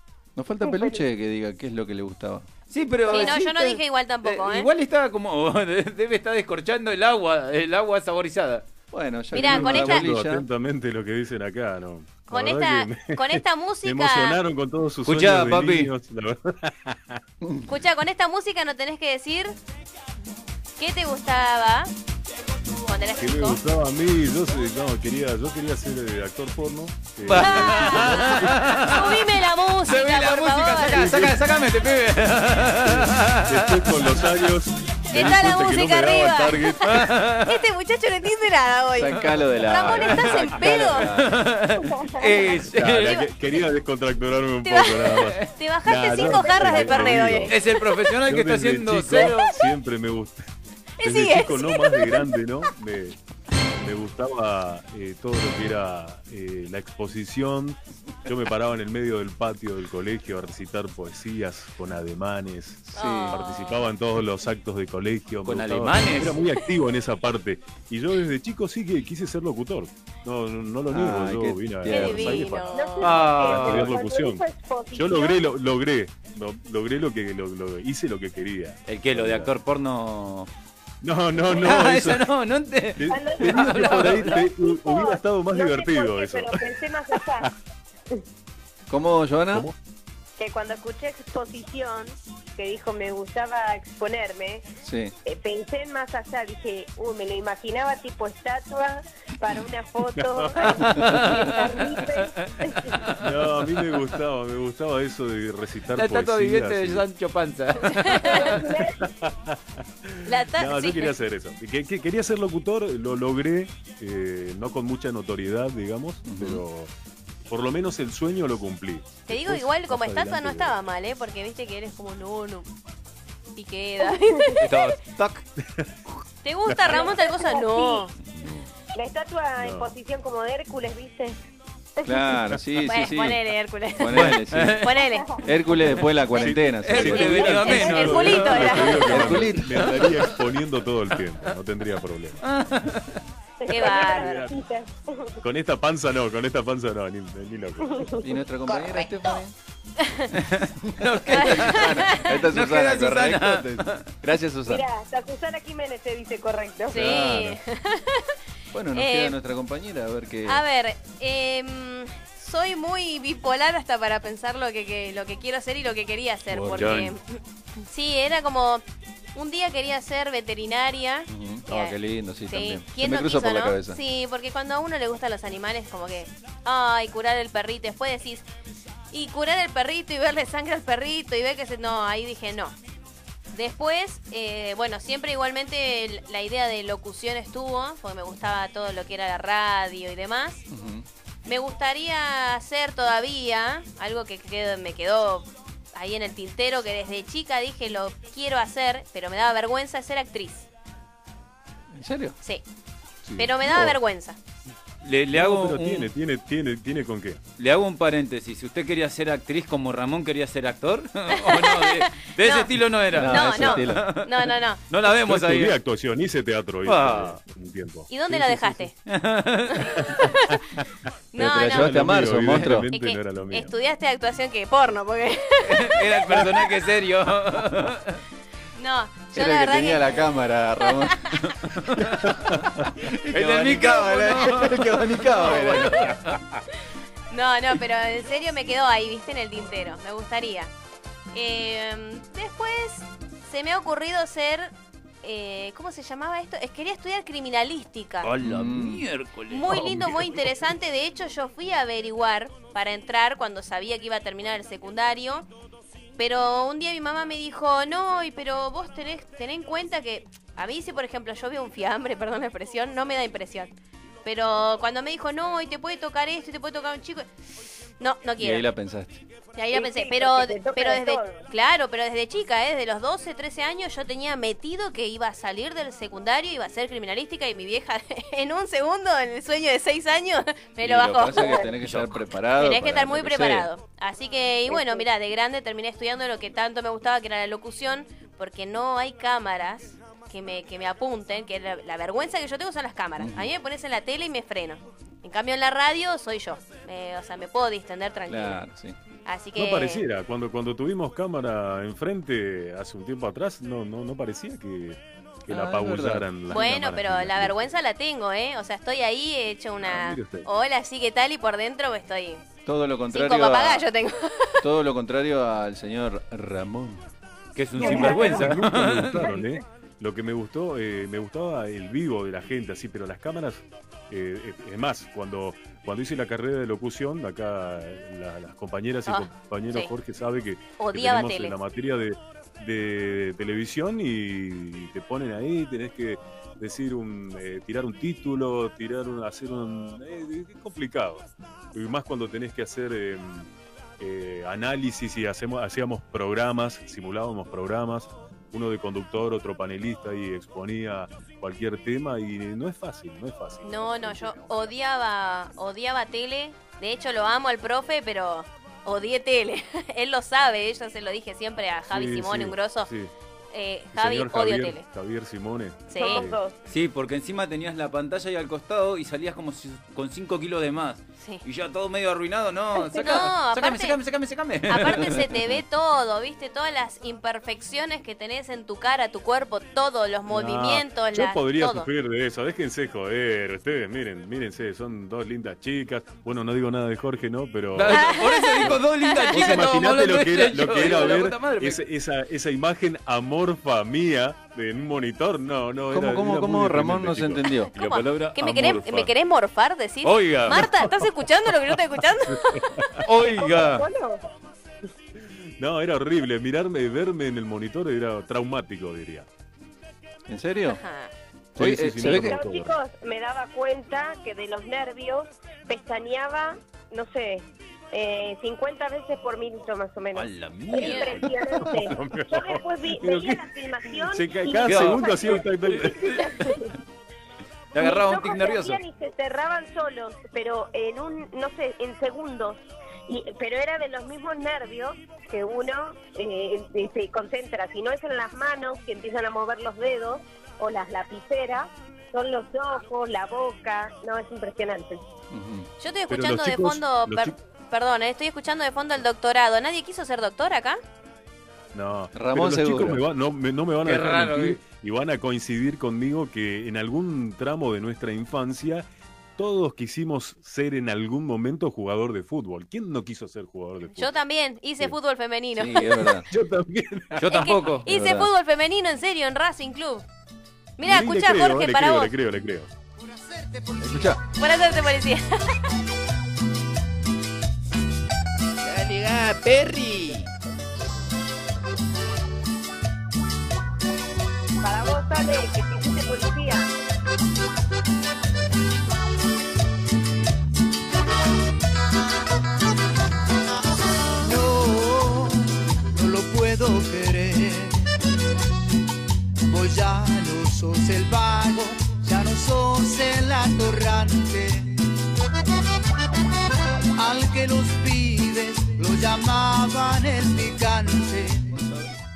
Nos falta un peluche que diga qué es lo que le gustaba. Sí, pero Sí, no, yo no está- dije igual tampoco, ¿eh? Igual estaba como debe estar descorchando el agua, el agua saborizada. Bueno, ya Mirá, que con la esta- Escuchando bolilla- atentamente lo que dicen acá, ¿no? La Con verdad esta, que me- con esta Me música, emocionaron con todos sus Escuchá, sueños de papi. niños, la verdad. escucha, con esta música no tenés que decir qué te gustaba cuando eras que me chico. gustaba a mí, yo sé- no, quería, yo quería ser eh, actor porno. eh, Ah, Subime la música, Subí la por música, favor. saca, saca, sacame este pibe. después con los años. me di Está la cuenta que no me música daba el arriba. target. Este muchacho no entiende nada hoy. Sacalo de la. Ramón, estás en pedo. Eh, Nada, que- quería descontracturarme un poco nada más. Te bajaste Nah, yo cinco no, jarras de te lo perdido digo. hoy. es el profesional que Yo está desde haciendo chico cero. Siempre me gusta. Desde sigue, chico, no más de grande, ¿no? Me, me gustaba eh, todo lo que era eh, la exposición. Yo me paraba en el medio del patio del colegio a recitar poesías con ademanes. Oh. Participaba en todos los actos de colegio. me ¿Con gustaba- alemanes? Era muy activo en esa parte. Y yo desde chico sí que quise ser locutor. No, no, no lo niego. Ay, qué yo vine a Qué Buenos Aires divino. para- Ah. Estudiar locución. Yo logré, lo, logré, lo- logré lo que lo- lo- hice lo que quería. El que lo de actor porno. No, no, no. Ah, eso- esa no, no te. te- te digo que por ahí te- hu- hubiera estado más No sé por divertido qué, eso. Pero pensé más allá, ¿Cómo, Joana? ¿Cómo? que cuando escuché exposición, que dijo me gustaba exponerme, Sí. eh, pensé en más allá, dije, uy, me lo imaginaba tipo estatua para una foto. No, a mí me gustaba, me gustaba eso de recitar La estatua poesías viviente este de y- Sancho Panza. La ta- No, sí. yo quería hacer eso. Que- que- quería ser locutor, lo logré, eh, no con mucha notoriedad, digamos, pero por lo menos el sueño lo cumplí. Te digo, Después, igual como más estatua no adelante, estaba mal, ¿eh? Porque viste que eres como, no, no. Y queda. Esto, toc. ¿Te gusta Ramón tal cosa? No. La estatua en No. posición como de Hércules, ¿viste? Claro, sí, sí, Bueno, sí. ponele, Hércules. Ponele, sí. eh. Ponele. Hércules después de la cuarentena. sí. Sí, Hércules sí, venido a sí, sí, menos. sí, culito sí, era. te digo que El me- culito. Me andaría exponiendo todo el tiempo, no tendría problema. Qué bárbaro. Con esta panza no, con esta panza no, ni, ni loco. Y nuestra compañera Stephanie. Nos queda- Ahí está Nos Susana, queda Susana. correcto. Gracias, Susana. Mira, hasta Susana Jiménez te dice correcto. Sí. Bueno, nos Eh, queda nuestra compañera a ver qué. A ver, em, soy muy bipolar hasta para pensar lo que, que- lo que quiero hacer y lo que quería hacer. Bueno, porque sí, era como un día quería ser veterinaria. Ujú. Eh, Ah, qué lindo, sí, sí, también. ¿quién Se me no cruza quiso, por la no? cabeza. Sí, porque cuando a uno le gustan los animales, como que, ay, curar el perrito, después decís, y curar el perrito y verle sangre al perrito y ver que se... No, ahí dije no. Después, eh, bueno, siempre igualmente el- la idea de locución estuvo, porque me gustaba todo lo que era la radio y demás. Ujú. Me gustaría hacer todavía algo que quedó- me quedó ahí en el tintero, que desde chica dije lo quiero hacer, pero me daba vergüenza ser actriz. ¿En serio? Sí, Sí. pero Oh, me daba Oh. vergüenza. Le, le hago pero un- tiene, tiene, tiene, tiene con qué. Le hago un paréntesis. Si usted quería ser actriz como Ramón quería ser actor, o Oh, no, de, de ese No. estilo no era. No, No, No, ese no, estilo. no, no, no. la Yo vemos ahí. estudié actuación, hice teatro hice, Ah. eh, un tiempo. ¿Y dónde Sí, la sí, sí, dejaste? sí. Pero te No, la no. llevaste a Era lo mío, marzo, monstruo. evidentemente. Es que no era lo mío. estudiaste actuación que porno, porque... Era el personaje serio. No, yo la Era el que verdad tenía que... la cámara, Ramón. el del micrófono. El que abanicaba era. No, no, pero en serio me quedó ahí, viste, en el tintero. Me gustaría. Eh, después se me ha ocurrido ser... eh, ¿Cómo se llamaba esto? Es, quería estudiar criminalística. Hola, Mm. miércoles. Muy Oh, lindo, muy miércoles. interesante. De hecho, yo fui a averiguar para entrar cuando sabía que iba a terminar el secundario. Pero un día mi mamá me dijo, no, y pero vos tenés, tenés en cuenta que a mí si, por ejemplo, yo veo un fiambre, perdón la expresión, no me da impresión. Pero cuando me dijo, no, y te puede tocar esto, y te puede tocar un chico. No, no Y ahí quiero. la pensaste. Y ahí la Sí, pensé, sí, pero, porque te toca pero de desde, todo. claro, pero desde chica, ¿eh? desde los 12, 13 años yo tenía metido que iba a salir del secundario, iba a ser criminalística y mi vieja en un segundo, en el sueño de 6 años, me Y lo que bajó. pasa es que tenés que estar preparado. Tenés que para estar muy lo sea. preparado. Así que, y bueno, mira, de grande terminé estudiando lo que tanto me gustaba, que era la locución, porque no hay cámaras que me, que me apunten, que la, la vergüenza que yo tengo son las cámaras. A mí me pones en la tele y me freno. En cambio, en la radio soy yo. Me- o sea, me puedo distender tranquilo. Claro, sí. Así que... No pareciera, cuando, cuando tuvimos cámara enfrente hace un tiempo atrás, no, no, no parecía que, que Ah, la es verdad. apabullaran. las Bueno, cámaras. pero la vergüenza la tengo, ¿eh? O sea, estoy ahí, he hecho Ah, una... mire usted. Hola, sí, ¿qué tal? Y por dentro estoy... Todo lo Cinco contrario. a- papagayos tengo. todo lo contrario al señor Ramón. Que es un Claro. sinvergüenza. Nunca me gustaron, ¿eh? Lo que me gustó, eh, me gustaba el vivo de la gente, así, pero las cámaras, eh, es- es más, cuando, cuando hice la carrera de locución, acá eh, la- las compañeras y Ah, compañeros sí. Jorge sabe que, que Odiaba tenemos tele. en la materia de, de televisión y te ponen ahí, tenés que decir un, eh, tirar un título, tirar un, hacer un, eh, es complicado. Y más cuando tenés que hacer eh, eh, análisis y hacemos, hacíamos programas, simulábamos programas, uno de conductor, otro panelista y exponía cualquier tema y no es fácil, no es fácil. No, no, yo odiaba, odiaba tele. De hecho, lo amo al profe, pero odié tele. Él lo sabe, yo se lo dije siempre a Javi Sí, Simón, sí, un grosso. sí. Eh, El Javi, señor odio Javier, tele. Javier Simone. Sí. Somos dos. Sí, porque encima tenías la pantalla ahí al costado y salías como si- con 5 kilos de más. Sí. Y ya todo medio arruinado, no, saca, No, sácame, aparte- sácame, sácame, sácame. Aparte se te ve todo, viste, todas las imperfecciones que tenés en tu cara, tu cuerpo, todos los movimientos, Yo las- podría todo. sufrir de eso, déjense joder, ustedes miren, mírense, son dos lindas chicas. Bueno, no digo nada de Jorge, ¿no? Pero Por eso dijo dos lindas Vos chicas, estábamos imaginate hablando lo de que era, ello, lo que era digo, la ver puta madre, esa, esa, esa imagen amorfa mía en un monitor. No, no, ¿Cómo, era, cómo, era cómo muy Ramón no se deprimente, entendió? La palabra ¿Qué me querés, amorfa. me querés morfar, decís? Oiga. Marta, ¿estás escuchando lo que yo estoy escuchando? Oiga. Solo. chicos. No, era horrible. Mirarme, verme en el monitor era traumático, diría. ¿En serio? Ajá. Sí, Oye, sí, eh, sí, se me ve tocó. que- Yo, chicos, me daba cuenta que de los nervios pestañeaba, no sé, eh, 50 veces por minuto más o menos. la Era impresionante. Yo después vi, Pero veía qué- la filmación. Se ca- y cada me- segundo hacía un type Te agarraba mis un tic ojos se nervioso. abrían Y se cerraban solos, pero en un, no sé, en segundos. Y, pero era de los mismos nervios que uno eh, eh, se concentra. Si no es en las manos que empiezan a mover los dedos o las lapiceras, son los ojos, la boca. No, es impresionante. Yo estoy Pero escuchando los de chicos- fondo, los per- chi- perdón, eh, estoy escuchando de fondo el doctorado. ¿Nadie quiso ser doctor acá? No, Ramón pero los seguro. chicos me va- no, me, no me van a Qué dejar raro, eh. mentir y van a coincidir conmigo que en algún tramo de nuestra infancia todos quisimos ser en algún momento jugador de fútbol. ¿Quién no quiso ser jugador de fútbol? Yo también hice Sí. fútbol femenino. Sí, es verdad. Yo también. Yo tampoco. es Hice verdad. fútbol femenino en serio en Racing Club. Mira, Ni le escucha creo, Jorge le para creo, vos, Le creo, le creo. Escucha, para hacerte policía. Para vos, Ale, que te hiciste policía. No, no lo puedo querer. Vos ya no sos el vago, ya no sos el atorrante. Al que los pibes lo llamaban el picante.